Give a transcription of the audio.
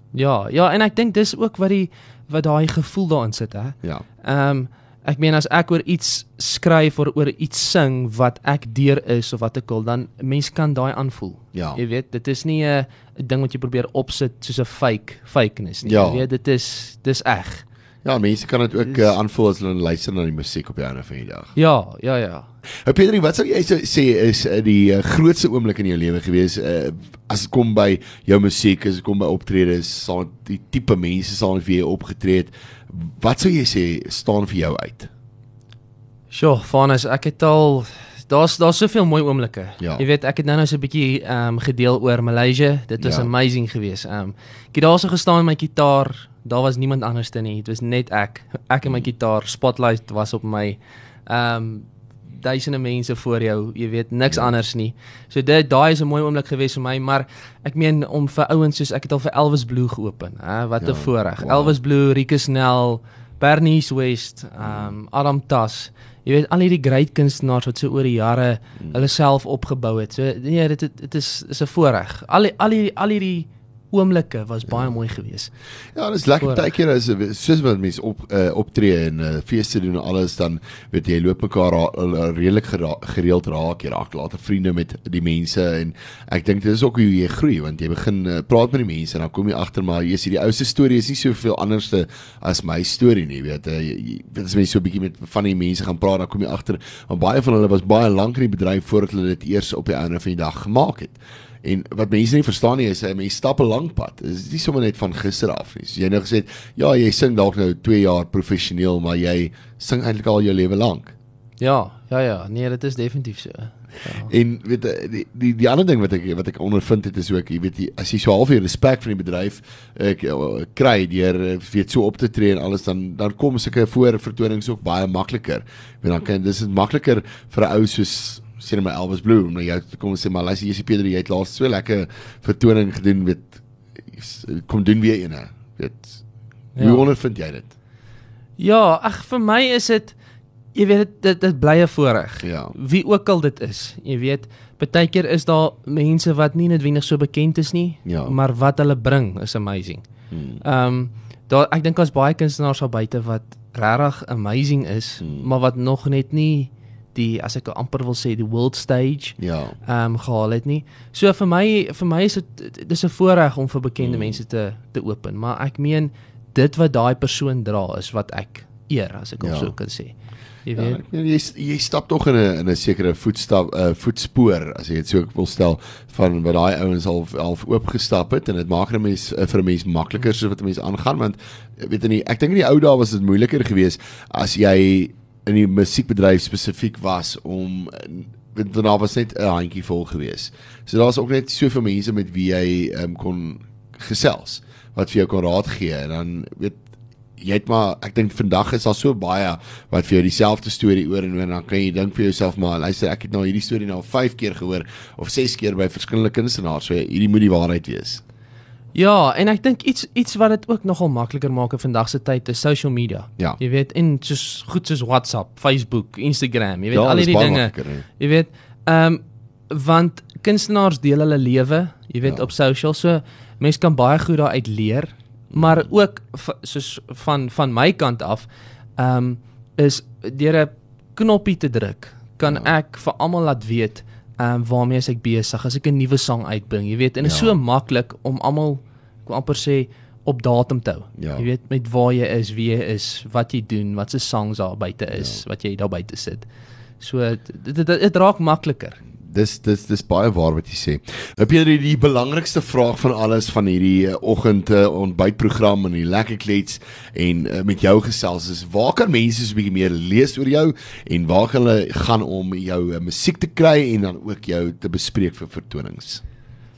Ja, ja, en ek dink dis ook wat die wat daai gevoel daarin sit, hè. Ja. Ehm um, ek meen as ek oor iets skryf of oor iets sing wat ek deur is of wat ek al dan mense kan daai aanvoel. Ja. Jy weet, dit is nie 'n ding wat jy probeer opsit soos 'n fake fakeness nie. Ja. Jy weet, dit is dis eg. Ja, mense kan dit ook uh, aanvoel as hulle luister na die musiek op die einde van die dag. Ja, ja, ja. Ou Pedro, wat sou jy sou sê is uh, die uh, grootste oomblik in jou lewe gewees uh, as dit kom by jou musiek, as dit kom by optredes, saam die tipe mense saam met wie jy opgetree het, wat sou jy sê staan vir jou uit? Sjoe, Vanus, ek het al daar's daar's soveel mooi oomblikke. Ja. Jy weet, ek het nou nou so 'n bietjie ehm um, gedeel oor Maleisië. Dit was Ja. amazing geweest. Ehm um, ek het daar so gestaan met my gitaar. Daar was niemand anders te nie. Dit was net ek. Ek en my gitaar. Spotlight was op my. Ehm um, duisende mense voor jou, jy weet niks Ja. anders nie. So dit daai is 'n mooi oomblik geweest vir my, maar ek meen om vir ouens soos ek het al vir Elvis Blue geopen, hè, wat 'n Ja, voorreg. wow. Elvis Blue, Rikus Nel, Bernice West, ehm um, Adam Tas. Jy weet al hierdie great kunstenaars wat so oor die jare Mm. hulle self opgebou het. So nee, dit dit, is is 'n voorreg. Al die, al hierdie al hierdie oomblikke was baie mooi geweest. Ja, dis lekker keer as soos wat mense op uh, optree en uh, feeste doen en alles dan weet jy loop mekaar ra- uh, redelik gera gereeld raak, jy raak later vriende met die mense en ek dink dit is ook hoe jy groei want jy begin uh, praat met die mense en dan kom jy agter maar jy sien die ou se storie is nie soveel anderste as my storie nie, weet jy. jy weet as mense so 'n bietjie met van die mense gaan praat dan kom jy agter maar baie van hulle was baie lank in die bedryf voordat hulle dit eers op die einde van die dag gemaak het. En wat mense nie verstaan nie is hy mense stap 'n lang pad. Dit is nie sommer net van gister af nie. So jy nou gesê ja, jy sing dalk nou 2 jaar professioneel, maar jy sing eintlik al jou lewe lank. Ja, ja ja, nee, dit is definitief so. Ja. En weet jy, die die die ander ding wat ek wat ek ondervind het is ook, jy weet jy, as jy so half jy respek van die bedryf ek uh, kry deur weet so op te tree en alles dan dan kom sulke voorvertonings ook baie makliker. Want dan kan dis is makliker vir 'n ou soos sê net maar Elvis Blue om jou kom sê maar luister jy's Pieter jy het laas so lekker vertoning gedoen weet kom doen weer eene. Weet hoe Ja. ondervind jy dit? Ja, ag vir my is dit jy weet dit dit, dit bly 'n voorreg. Ja. Wie ook al dit is. Jy weet, baie keer is daar mense wat nie noodwendig so bekend is nie, Ja. maar wat hulle bring is amazing. Hmm. Ehm um, daar ek dink daar's baie kunstenaars daar buite wat regtig amazing is, Hmm. maar wat nog net nie die as ek amper wil sê die world stage Ja. ehm um, gehaal het nie. So vir my vir my is dit dis 'n voorreg om vir bekende Mm. mense te te open, maar ek meen dit wat daai persoon dra is wat ek eer as ek Ja. ja. so kan sê. Jy Ja, weet. meen, jy jy stap tog in 'n in 'n sekere voetstap uh, voetspoor as jy dit so wil stel van wat daai ouens al al oopgestap het en dit maak 'n mens uh, vir 'n mens makliker so wat 'n mens aangaan want weet jy ek dink in die ou dae was dit moeiliker geweest as jy in die musiekbedryf spesifiek was om weet daarna was net 'n handjie vol geweest. So daar's ook net soveel mense met wie jy um, kon gesels wat vir jou kon raad gee en dan weet jy het maar ek dink vandag is daar so baie wat vir jou dieselfde storie oor en oor en dan kan jy dink vir jouself maar luister ek het nou hierdie storie nou al 5 keer gehoor of 6 keer by verskillende kunstenaars so hierdie moet die waarheid wees. Ja, en ek dink iets iets wat dit ook nogal makliker maak in vandag se tyd is social media. Ja. Jy weet, en soos goed soos WhatsApp, Facebook, Instagram, jy weet Ja, al hierdie baie dinge. makliker, hè. Jy weet, ehm um, want kunstenaars deel hulle lewe, jy weet Ja. op social, so mense kan baie goed daaruit leer, maar ook soos van van my kant af, ehm um, is deur 'n knoppie te druk, kan Ja. ja. ek vir almal laat weet ehm um, waarmee as ek besig as ek 'n nuwe sang uitbring, jy weet, en dit is Ja. so maklik om almal ek wil amper sê op datum te hou. Ja. Jy weet met waar jy is, wie jy is, wat jy doen, wat se songs daar buite is, ja. wat jy daar buite sit. So dit dit, dit raak makliker. Dis dis dis baie waar wat jy sê. Nou Pieter, die, die belangrikste vraag van alles van hierdie uh, oggend uh, ontbytprogram en die lekker klets en uh, met jou gesels is waar kan mense so 'n bietjie meer lees oor jou en waar kan hulle gaan om jou uh, musiek te kry en dan ook jou te bespreek vir vertonings?